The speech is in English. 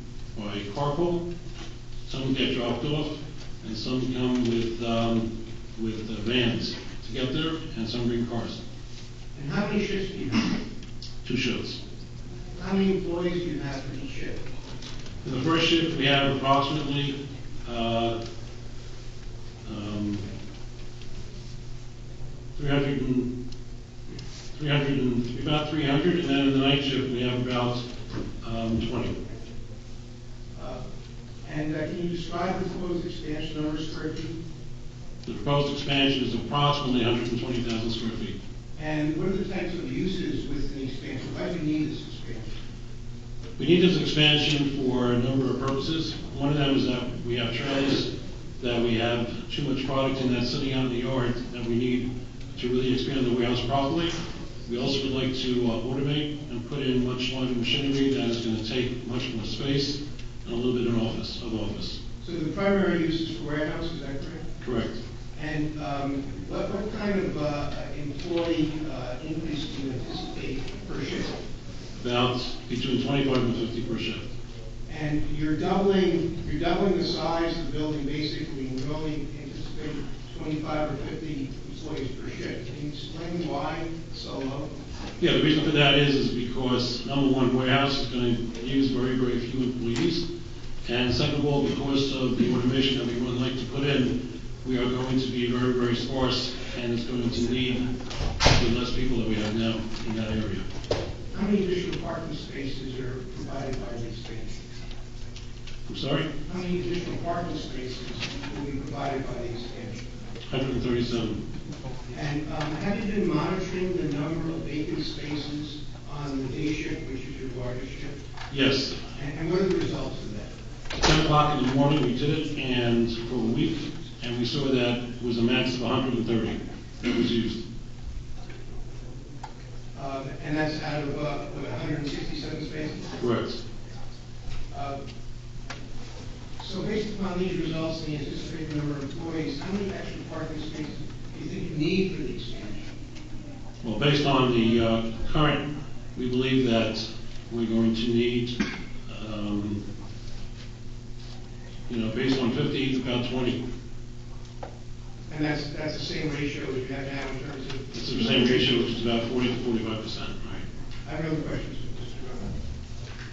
they carpool, some get dropped off, and some come with, um, with uh, vans to get there, and some bring cars, And how many shifts do you have? two shifts. How many employees do you have for each shift? For the first shift, we have approximately, uh, um, 300 and, 300 and, about 300, and then in the night shift, we have about um, 20. Uh, And uh, can you describe the proposed expansion number of square feet? The proposed expansion is approximately 120,000 square feet. And what are the types of uses with the expansion? Why do you need this expansion? We need this expansion for a number of purposes. One of them is that we have trailers, that we have too much product in that sitting out in the yard, that we need to really expand the warehouse properly. We also would like to uh, automate and put in much larger machinery that is going to take much more space and a little bit of office, of office. So the primary use is for warehouse, is that correct? Correct. And um, what, what kind of uh, employee uh, increase do you anticipate per shift? About between 25 and 50 per shift. And you're doubling, you're doubling the size of the building basically, and you only anticipate twenty-five or fifty employees per shift. Can you explain why so low? Yeah, the reason for that is, is because, number one, warehouse is going to use very, very few employees. And second of all, because of the automation that we would like to put in, we are going to be very, very sparse, and it's going to lead to less people that we have now in that area. How many additional parking spaces are provided by the expansion? I'm sorry, How many additional parking spaces will be provided by the expansion? 137. And um, have you been monitoring the number of vacant spaces on the day shift, which is your largest shift? Yes, And and what are the results of that? 10 o'clock in the morning, we did it, and for a week, and we saw that was a max of 130 that was used. Um, And that's out of, uh, what, 167 spaces? Correct. Uh, So based upon these results and the anticipated number of employees, how many extra parking spaces do you think you need for the expansion? Well, based on the uh, current, we believe that we're going to need, um, you know, based on 50, it's about 20. And that's, that's the same ratio that you have now in terms of... It's the same ratio, which is about 40 to 45 percent, right? I have no other questions, Mr. Chairman.